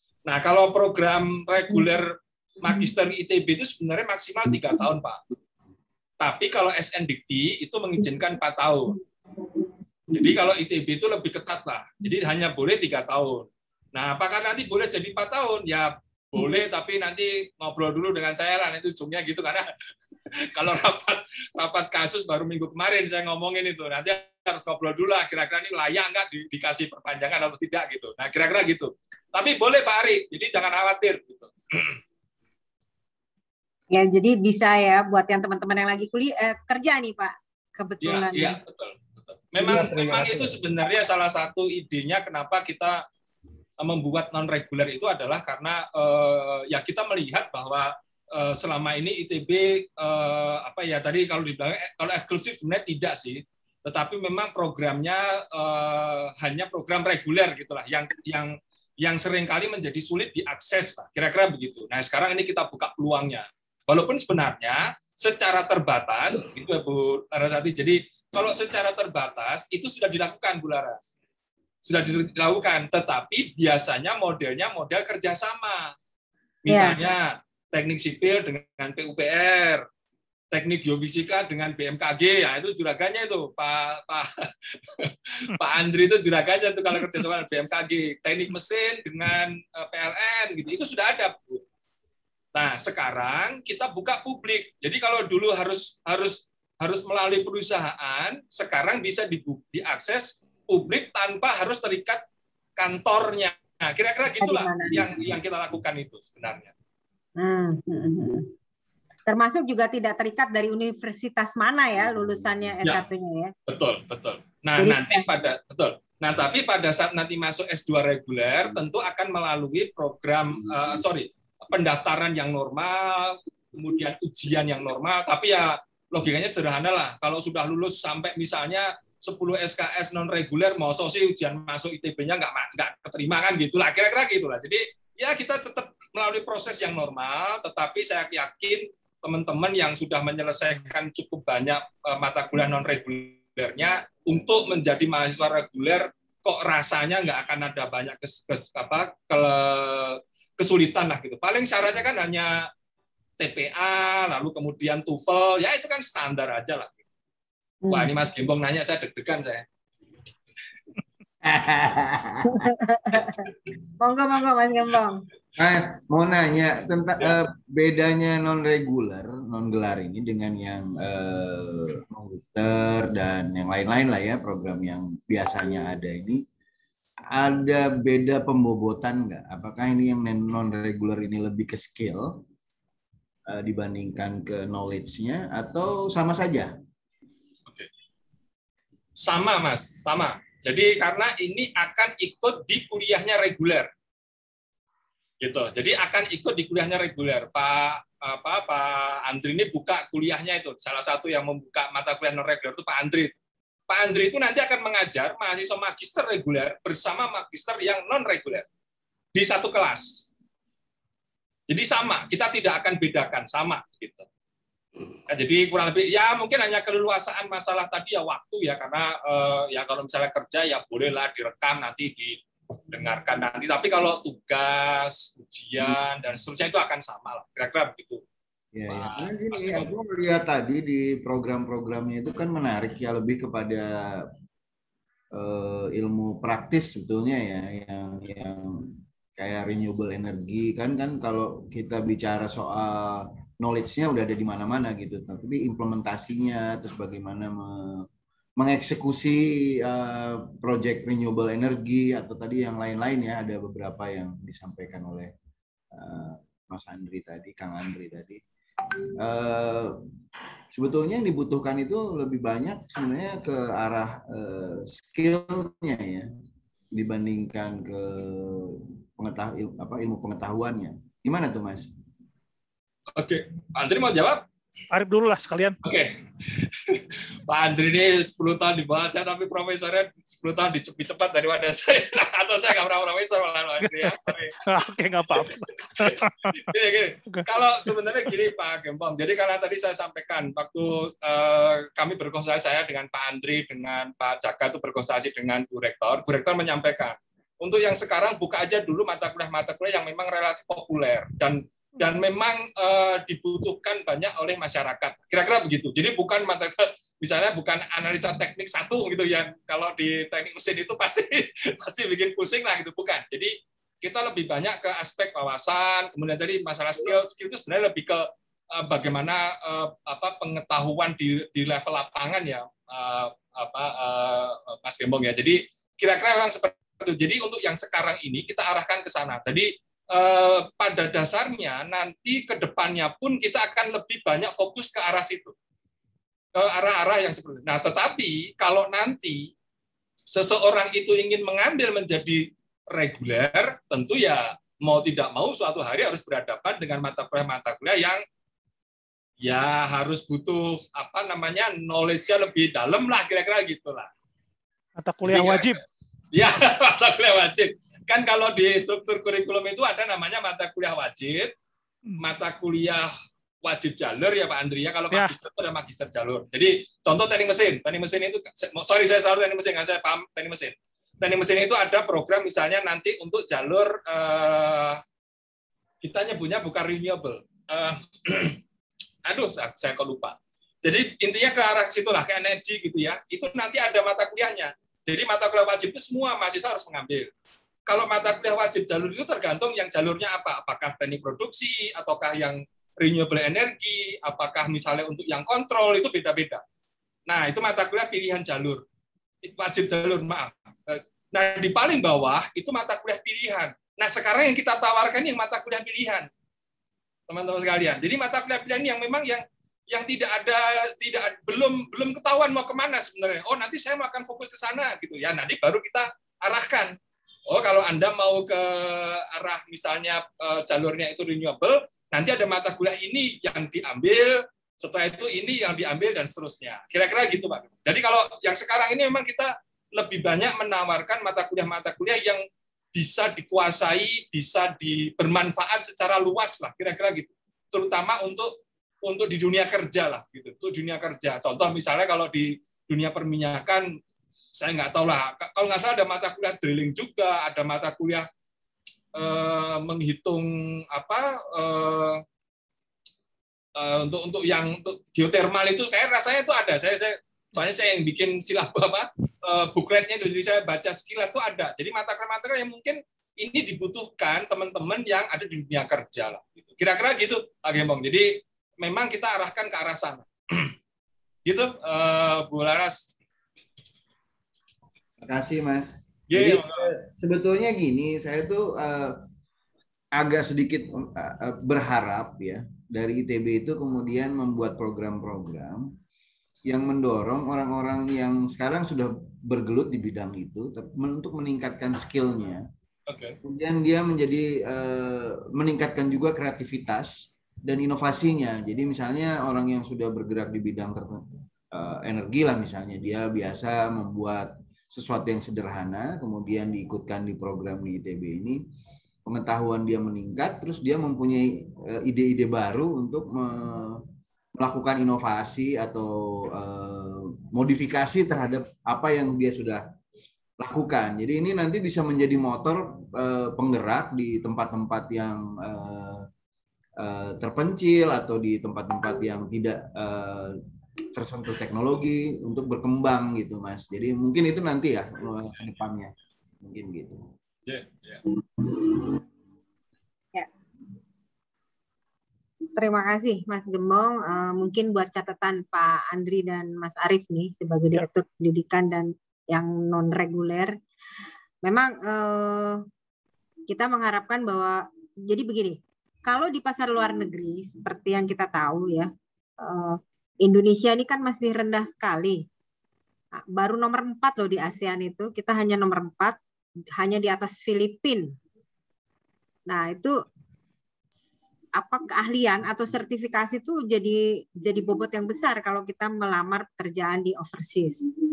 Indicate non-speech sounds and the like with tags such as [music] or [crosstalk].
Nah, kalau program reguler magister ITB itu sebenarnya maksimal tiga tahun, Pak. Tapi kalau SN Dikti itu mengizinkan empat tahun. Jadi kalau ITB itu lebih ketat lah. Jadi hanya boleh tiga tahun. Nah, apakah nanti boleh jadi empat tahun? Ya boleh, tapi nanti ngobrol dulu dengan saya lah. Nanti ujungnya gitu karena [laughs] kalau rapat rapat kasus baru minggu kemarin saya ngomongin itu. Nanti harus ngobrol dulu lah kira-kira ini layak nggak di, dikasih perpanjangan atau tidak gitu. Nah kira-kira gitu. Tapi boleh Pak Ari, jadi jangan khawatir gitu. [clears throat] Ya jadi bisa ya buat yang teman-teman yang lagi kuliah eh, kerja nih Pak kebetulan. Iya, ya, betul, betul. Memang ya, memang itu sebenarnya salah satu idenya kenapa kita membuat non reguler itu adalah karena uh, ya kita melihat bahwa uh, selama ini ITB uh, apa ya tadi kalau dibilang kalau eksklusif sebenarnya tidak sih tetapi memang programnya hanya program reguler gitulah yang yang yang sering kali menjadi sulit diakses Pak. Kira-kira begitu. Nah, sekarang ini kita buka peluangnya. Walaupun sebenarnya secara terbatas itu ya Bu Larasati. Jadi kalau secara terbatas itu sudah dilakukan Bu Laras. Sudah dilakukan, tetapi biasanya modelnya model kerjasama. Misalnya ya. teknik sipil dengan PUPR, teknik geofisika dengan BMKG ya itu juragannya itu Pak Pak [laughs] Pak Andri itu juragannya itu kalau kerja sama BMKG teknik mesin dengan eh, PLN gitu itu sudah ada Bu. Nah sekarang kita buka publik jadi kalau dulu harus harus harus melalui perusahaan sekarang bisa diakses publik tanpa harus terikat kantornya Nah, kira-kira gitulah yang yang kita lakukan itu sebenarnya. Hmm, hmm, hmm. Termasuk juga tidak terikat dari universitas mana ya lulusannya Ya. S1-nya ya. Betul, betul. Nah, Jadi- nanti pada betul. Nah, tapi pada saat nanti masuk S2 reguler tentu akan melalui program eh, sorry, pendaftaran yang normal, kemudian ujian yang normal, tapi ya logikanya sederhana lah. Kalau sudah lulus sampai misalnya 10 SKS non reguler, mau sih ujian masuk ITB-nya nggak nggak keterima kan gitulah. Kira-kira gitulah. Jadi ya kita tetap melalui proses yang normal, tetapi saya yakin teman-teman yang sudah menyelesaikan cukup banyak eh, mata kuliah non regulernya untuk menjadi mahasiswa reguler kok rasanya nggak akan ada banyak kes, kes- apa ke- kesulitan lah gitu. Paling syaratnya kan hanya TPA, lalu kemudian TOEFL, ya itu kan standar aja lah. Wah ini Mas Gembong nanya saya deg-degan saya. [laughs] Monggo monggo Mas Gembong. Mas, mau nanya tentang eh, bedanya non reguler, non gelar ini dengan yang eh, magister dan yang lain-lain lah ya program yang biasanya ada ini. Ada beda pembobotan nggak? Apakah ini yang non reguler ini lebih ke skill eh, dibandingkan ke knowledge-nya atau sama saja? Sama Mas, sama. Jadi karena ini akan ikut di kuliahnya reguler. Gitu. Jadi akan ikut di kuliahnya reguler. Pak apa Pak Andri ini buka kuliahnya itu. Salah satu yang membuka mata kuliah non reguler itu Pak Andri. Pak Andri itu nanti akan mengajar mahasiswa magister reguler bersama magister yang non reguler di satu kelas. Jadi sama, kita tidak akan bedakan sama gitu. Nah, jadi kurang lebih ya mungkin hanya keleluasaan masalah tadi ya waktu ya karena eh, ya kalau misalnya kerja ya bolehlah direkam nanti didengarkan nanti tapi kalau tugas ujian dan seterusnya itu akan sama lah kira-kira begitu. Ya, ya. Wah, Karena gini, aku melihat tadi di program-programnya itu kan menarik ya lebih kepada eh, ilmu praktis sebetulnya ya yang yang kayak renewable energy kan kan kalau kita bicara soal knowledge-nya udah ada di mana-mana gitu tapi implementasinya terus bagaimana me- mengeksekusi eh, project renewable energy atau tadi yang lain-lain ya ada beberapa yang disampaikan oleh eh, Mas Andri tadi Kang Andri tadi Eh, sebetulnya yang dibutuhkan itu lebih banyak sebenarnya ke arah eh, skillnya ya dibandingkan ke pengetahuan apa ilmu pengetahuannya. Gimana tuh Mas? Oke, Pak Andri mau jawab? Arif dulu lah sekalian. Oke. [laughs] Pak Andri ini 10 tahun di bawah saya, tapi profesornya 10 tahun lebih cepat daripada saya. [laughs] Atau saya nggak pernah profesor, malah Pak Andri ya. Sorry. [laughs] Oke, nggak apa-apa. gini, gini. Kalau sebenarnya gini Pak Gembong, jadi karena tadi saya sampaikan waktu eh, kami berkonsultasi saya dengan Pak Andri, dengan Pak Jaka itu berkonsultasi dengan Bu Rektor, Bu Rektor menyampaikan untuk yang sekarang buka aja dulu mata kuliah-mata kuliah yang memang relatif populer dan dan memang eh, dibutuhkan banyak oleh masyarakat. Kira-kira begitu. Jadi bukan mata [laughs] misalnya bukan analisa teknik satu gitu ya. Kalau di teknik mesin itu pasti [laughs] pasti bikin pusing lah gitu bukan. Jadi kita lebih banyak ke aspek wawasan, kemudian tadi masalah skill, skill itu sebenarnya lebih ke eh, bagaimana eh, apa pengetahuan di di level lapangan ya, eh, apa eh, Mas Gembong ya. Jadi kira-kira memang seperti itu. Jadi untuk yang sekarang ini kita arahkan ke sana. Jadi eh, pada dasarnya nanti ke depannya pun kita akan lebih banyak fokus ke arah situ, ke arah-arah yang seperti itu. Nah, tetapi kalau nanti seseorang itu ingin mengambil menjadi reguler, tentu ya mau tidak mau suatu hari harus berhadapan dengan mata kuliah-mata kuliah yang ya harus butuh apa namanya knowledge-nya lebih dalam lah kira-kira gitulah. Mata kuliah Jadi, wajib. [laughs] Ya, mata kuliah wajib. Kan kalau di struktur kurikulum itu ada namanya mata kuliah wajib, mata kuliah wajib jalur ya Pak Andri ya. Kalau Ya. magister itu ada magister jalur. Jadi contoh teknik mesin, teknik mesin itu sorry saya salah teknik mesin, nggak saya paham teknik mesin. Teknik mesin itu ada program misalnya nanti untuk jalur eh, kita nyebutnya bukan renewable. Eh, [clears throat] aduh, saya, saya kok lupa. Jadi intinya ke arah situ lah, ke energi gitu ya. Itu nanti ada mata kuliahnya. Jadi mata kuliah wajib itu semua mahasiswa harus mengambil. Kalau mata kuliah wajib jalur itu tergantung yang jalurnya apa. Apakah teknik produksi, ataukah yang renewable energy, apakah misalnya untuk yang kontrol, itu beda-beda. Nah, itu mata kuliah pilihan jalur. Wajib jalur, maaf. Eh, Nah, di paling bawah itu mata kuliah pilihan. Nah, sekarang yang kita tawarkan yang mata kuliah pilihan. Teman-teman sekalian. Jadi mata kuliah pilihan yang memang yang yang tidak ada tidak belum belum ketahuan mau ke mana sebenarnya. Oh nanti saya akan fokus ke sana gitu ya. Nanti baru kita arahkan. Oh kalau anda mau ke arah misalnya uh, jalurnya itu renewable, nanti ada mata kuliah ini yang diambil. Setelah itu ini yang diambil dan seterusnya. Kira-kira gitu pak. Jadi kalau yang sekarang ini memang kita lebih banyak menawarkan mata kuliah-mata kuliah yang bisa dikuasai, bisa dibermanfaat secara luas lah, kira-kira gitu. Terutama untuk untuk di dunia kerja lah gitu itu dunia kerja contoh misalnya kalau di dunia perminyakan saya nggak tahu lah kalau nggak salah ada mata kuliah drilling juga ada mata kuliah eh, menghitung apa eh, eh, untuk untuk yang untuk geotermal itu kayak rasanya itu ada saya saya soalnya saya yang bikin silap [laughs] apa eh, bukletnya itu jadi saya baca sekilas itu ada jadi mata kuliah yang mungkin ini dibutuhkan teman-teman yang ada di dunia kerja lah gitu. kira-kira gitu Pak Gembong jadi memang kita arahkan ke arah sana. [clears throat] gitu, uh, Bu Laras. Kasih, Mas. Yeah, Jadi, yeah. sebetulnya gini, saya tuh uh, agak sedikit uh, berharap ya dari ITB itu kemudian membuat program-program yang mendorong orang-orang yang sekarang sudah bergelut di bidang itu untuk meningkatkan skillnya. Okay. Kemudian dia menjadi uh, meningkatkan juga kreativitas dan inovasinya. Jadi misalnya orang yang sudah bergerak di bidang uh, energi lah misalnya, dia biasa membuat sesuatu yang sederhana, kemudian diikutkan di program di ITB ini, pengetahuan dia meningkat, terus dia mempunyai uh, ide-ide baru untuk me melakukan inovasi atau uh, modifikasi terhadap apa yang dia sudah lakukan. Jadi ini nanti bisa menjadi motor uh, penggerak di tempat-tempat yang Eh, terpencil atau di tempat-tempat yang tidak tersentuh teknologi untuk berkembang gitu mas. Jadi mungkin itu nanti ya ke depannya. Mungkin gitu. Yeah, yeah. ya. Terima kasih Mas Gembong. Uh, mungkin buat catatan Pak Andri dan Mas Arief nih sebagai ya. direktur pendidikan dan yang non reguler memang uh, kita mengharapkan bahwa jadi begini kalau di pasar luar negeri seperti yang kita tahu ya eh, Indonesia ini kan masih rendah sekali. Nah, baru nomor empat loh di ASEAN itu. Kita hanya nomor empat hanya di atas Filipina nah itu apa keahlian atau sertifikasi itu jadi jadi bobot yang besar kalau kita melamar pekerjaan di overseas.